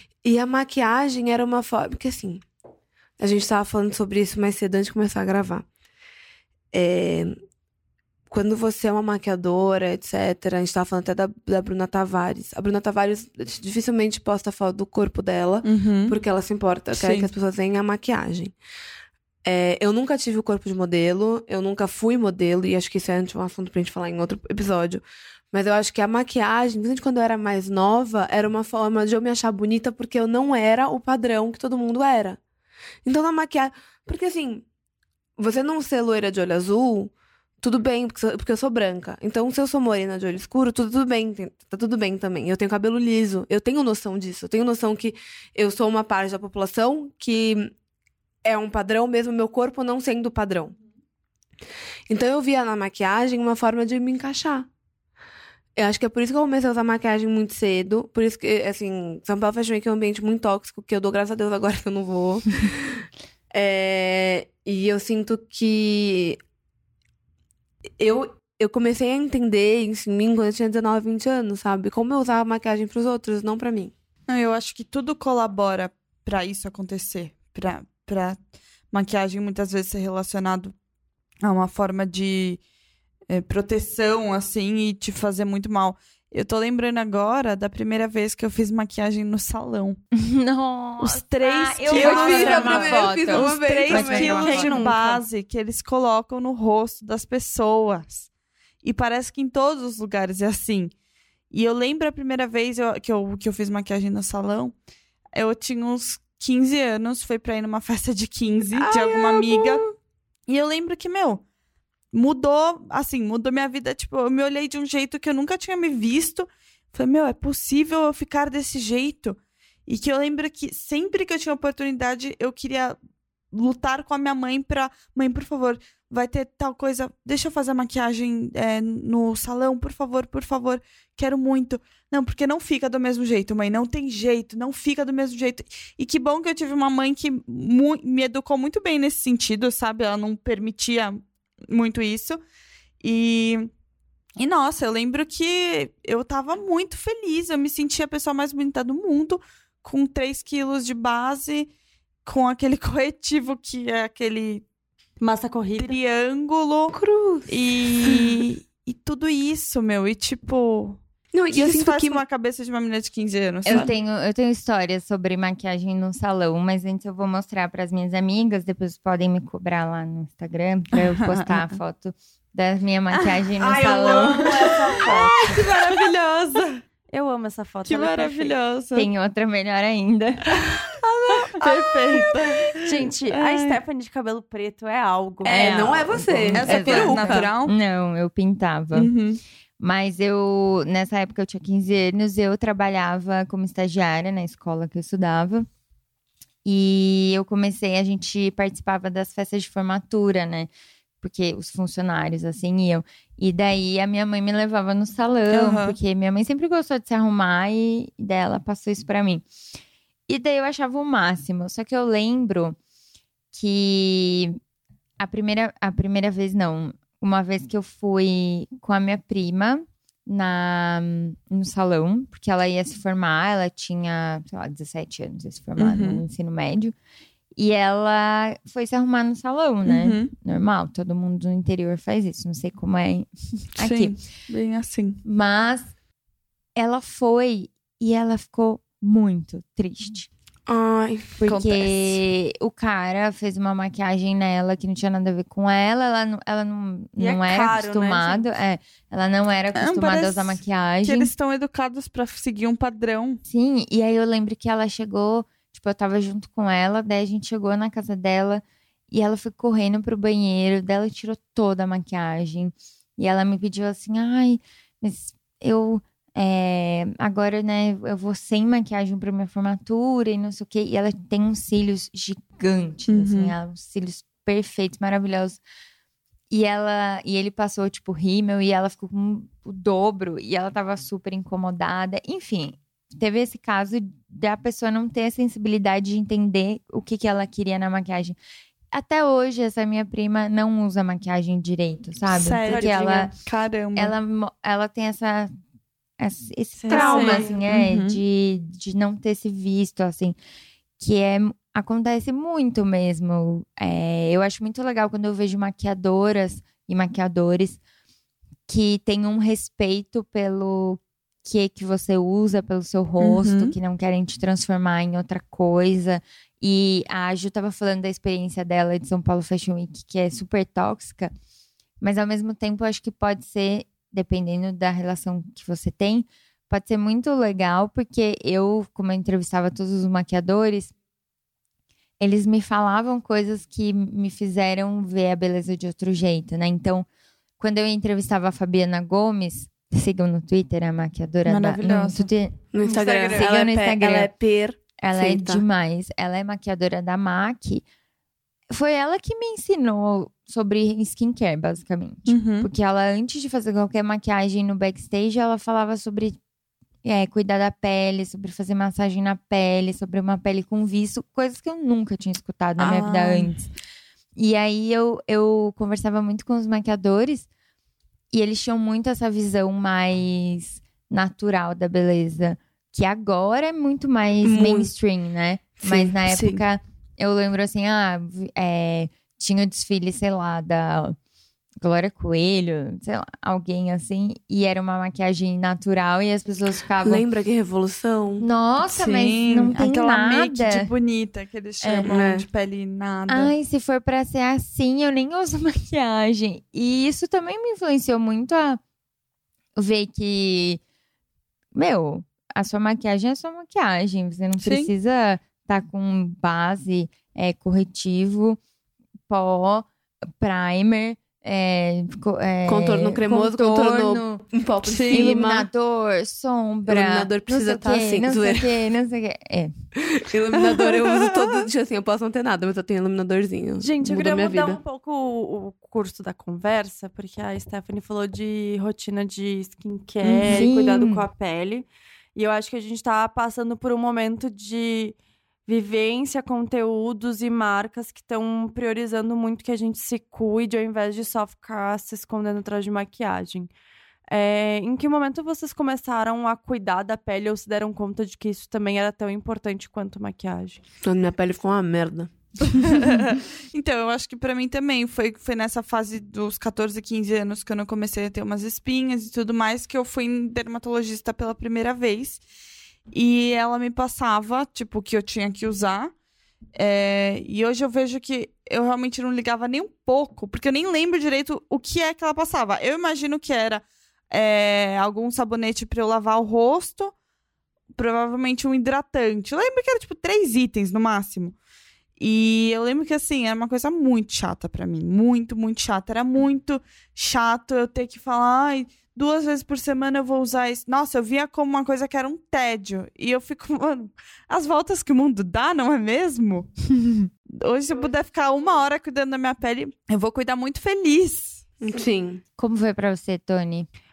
E a maquiagem era uma forma. Porque assim, a gente tava falando sobre isso mais cedo antes de começar a gravar. É, quando você é uma maquiadora, etc. A gente tava falando até da, da Bruna Tavares. A Bruna Tavares dificilmente posta foto do corpo dela, Uhum. porque ela se importa, quer Sim. que as pessoas veem a maquiagem. É, eu nunca tive o corpo de modelo, eu nunca fui modelo, e acho que isso é um assunto pra gente falar em outro episódio. Mas eu acho que a maquiagem, principalmente quando eu era mais nova, era uma forma de eu me achar bonita porque eu não era o padrão que todo mundo era. Então na maquiagem. Porque assim, você não ser loira de olho azul, tudo bem, porque, eu sou branca. Então, se eu sou morena de olho escuro, tudo, tudo bem, tá tudo bem também. Eu tenho cabelo liso, eu tenho noção disso. Eu tenho noção que eu sou uma parte da população que é um padrão, mesmo meu corpo não sendo padrão. Então, eu via na maquiagem uma forma de me encaixar. Eu acho que é por isso que eu comecei a usar maquiagem muito cedo. Por isso que, assim, São Paulo Fashion Week é um ambiente muito tóxico, que eu dou graças a Deus agora que eu não vou. É, e eu sinto que eu, eu comecei a entender isso em mim quando eu tinha 19, 20 anos, sabe? Como eu usava maquiagem pros outros, não pra mim. Não, eu acho que tudo colabora pra isso acontecer. Pra, pra maquiagem muitas vezes ser relacionado a uma forma de eh, proteção, assim, e te fazer muito mal. Eu tô lembrando agora da primeira vez que eu fiz maquiagem no salão. Nossa! Os três Ah, eu quilos. vou fiz a uma primeira, eu fiz uma Os vez 3 também. quilos de base que eles colocam no rosto das pessoas. E parece que em todos os lugares é assim. E eu lembro a primeira vez eu- que, eu, que eu fiz maquiagem no salão, eu tinha uns 15 anos, foi pra ir numa festa de 15 de alguma amiga. E eu lembro que, meu, mudou, assim, mudou minha vida. Tipo, eu me olhei de um jeito que eu nunca tinha me visto. Falei, meu, é possível eu ficar desse jeito? E que eu lembro que sempre que eu tinha oportunidade, eu queria lutar com a minha mãe pra. Mãe, por favor, vai ter tal coisa. Deixa eu fazer a maquiagem é, no salão, por favor, por favor. Quero muito. Não, porque não fica do mesmo jeito, mãe. Não tem jeito, não fica do mesmo jeito. E que bom que eu tive uma mãe que me educou muito bem nesse sentido, sabe? Ela não permitia muito isso. E. E nossa, eu lembro que eu tava muito feliz. Eu me sentia a pessoa mais bonita do mundo, com 3 quilos de base, com aquele corretivo que é aquele Massa corrida. triângulo. Cruz. E, e tudo isso, meu. E tipo. Não, e eu isso sinto faz que com uma cabeça de uma menina de 15 anos, Eu sabe? tenho, eu tenho histórias sobre maquiagem no salão, mas antes eu vou mostrar para as minhas amigas, depois podem me cobrar lá no Instagram para eu postar a foto da minha maquiagem no salão. essa foto. Que maravilhosa! Eu amo essa foto. que é maravilhosa! Tem outra melhor ainda. Perfeita. Gente, Ai. a Stephanie de cabelo preto é algo. É, não é algo. você. Essa Exato. peruca natural? Não, eu pintava. Uhum. Mas eu, nessa época eu tinha 15 anos, eu trabalhava como estagiária na escola que eu estudava. E eu comecei, a gente participava das festas de formatura, né? Porque os funcionários, assim, iam. E daí a minha mãe me levava no salão, Aham. porque minha mãe sempre gostou de se arrumar e daí ela passou isso pra mim. E daí eu achava o máximo. Só que eu lembro que a primeira, a primeira vez, não. Uma vez que eu fui com a minha prima na, no salão, porque ela ia se formar, ela tinha, sei lá, 17 anos, ia se formar Uhum. no ensino médio. E ela foi se arrumar no salão, né? Uhum. Normal, todo mundo no interior faz isso. Não sei como é aqui. Sim, bem assim. Mas ela foi e ela ficou muito triste. Ai, Porque Acontece. o cara fez uma maquiagem nela que não tinha nada a ver com ela. Ela não, ela não, E é não era caro, né, acostumada. é, ela não era acostumada a usar Que maquiagem. eles estão educados pra seguir um padrão. Sim, e aí eu lembro que ela chegou, tipo, eu tava junto com ela, daí a gente chegou na casa dela e ela foi correndo pro banheiro, daí ela tirou toda a maquiagem. E ela me pediu assim, ai, mas eu é, agora, né, eu vou sem maquiagem pra minha formatura e não sei o quê. E ela tem uns cílios gigantes, Uhum. assim, ela- uns cílios perfeitos, maravilhosos. E ela, e ele passou, tipo, rímel e ela ficou com o dobro e ela tava super incomodada. Enfim, teve esse caso da pessoa não ter a sensibilidade de entender o que, que ela queria na maquiagem. Até hoje, essa minha prima não usa maquiagem direito, sabe? Sério? Porque ela, Caramba. ela, ela tem essa, esse, Sim, trauma, sim. assim, é, Uhum. de, de não ter se visto, assim, que é, acontece muito mesmo. É, eu acho muito legal quando eu vejo maquiadoras e maquiadores que têm um respeito pelo que que você usa, pelo seu rosto, Uhum. que não querem te transformar em outra coisa. E a Ju tava falando da experiência dela de São Paulo Fashion Week, que é super tóxica, mas ao mesmo tempo eu acho que pode ser, dependendo da relação que você tem, pode ser muito legal, porque eu, como eu entrevistava todos os maquiadores, eles me falavam coisas que me fizeram ver a beleza de outro jeito, né? Então, quando eu entrevistava a Fabiana Gomes, sigam no Twitter, a maquiadora da. No. Twitter, no Instagram. Instagram. Ela, Siga no é Instagram. ela é per. ela é Feita. demais. Ela é maquiadora da MAC. Foi ela que me ensinou sobre skincare, basicamente. Uhum. Porque ela, antes de fazer qualquer maquiagem no backstage, ela falava sobre é, cuidar da pele, sobre fazer massagem na pele, sobre uma pele com viço, coisas que eu nunca tinha escutado na minha vida Ai. antes. E aí eu, eu conversava muito com os maquiadores e eles tinham muito essa visão mais natural da beleza, que agora é muito mais Muito. mainstream, né? Sim, Mas na sim. Eu lembro assim, ah, é, tinha o desfile, sei lá, da Glória Coelho, sei lá, alguém assim, e era uma maquiagem natural e as pessoas ficavam. Lembra que revolução? Nossa, mas Sim, não tem aquela nada. make de bonita que eles chamam É. de pele nada. Ai, se for pra ser assim, eu nem uso maquiagem. E isso também me influenciou muito a ver que, meu, a sua maquiagem é sua maquiagem. Você não Sim. precisa estar com base, é, corretivo, pó, primer, é, é, Contorno cremoso, contorno Um pouco de cima. iluminador, sombra. Iluminador precisa sei o tá assim, Não sei zoeira. o quê, não sei o quê. É. Iluminador eu uso todo dia, assim, eu posso não ter nada, mas eu tenho iluminadorzinho. Gente, eu queria mudar vida. um pouco o, o curso da conversa, porque a Stephanie falou de rotina de skincare, Sim. e cuidado com a pele. E eu acho que a gente tá passando por um momento de vivência, conteúdos e marcas que estão priorizando muito que a gente se cuide ao invés de só ficar se escondendo atrás de maquiagem. É, em que momento vocês começaram a cuidar da pele ou se deram conta de que isso também era tão importante quanto maquiagem? Quando minha pele ficou uma merda. então, eu acho que pra mim também foi, foi nessa fase dos 14, 15 anos que eu não comecei a ter umas espinhas e tudo mais que eu fui em dermatologista pela primeira vez. E ela me passava, tipo, o que eu tinha que usar. É, e hoje eu vejo que eu realmente não ligava nem um pouco, porque eu nem lembro direito o que é que ela passava. Eu imagino que era é, algum sabonete pra eu lavar o rosto, provavelmente um hidratante. Eu lembro que era tipo três itens no máximo. E eu lembro que, assim, era uma coisa muito chata pra mim. Muito, muito chata. Era muito chato eu ter que falar, ai, duas vezes por semana eu vou usar isso. Nossa, eu via como uma coisa que era um tédio. E eu fico, mano, as voltas que o mundo dá, não é mesmo? Hoje, se eu puder ficar uma hora cuidando da minha pele, eu vou cuidar muito feliz. Sim. Como foi pra você, Tony?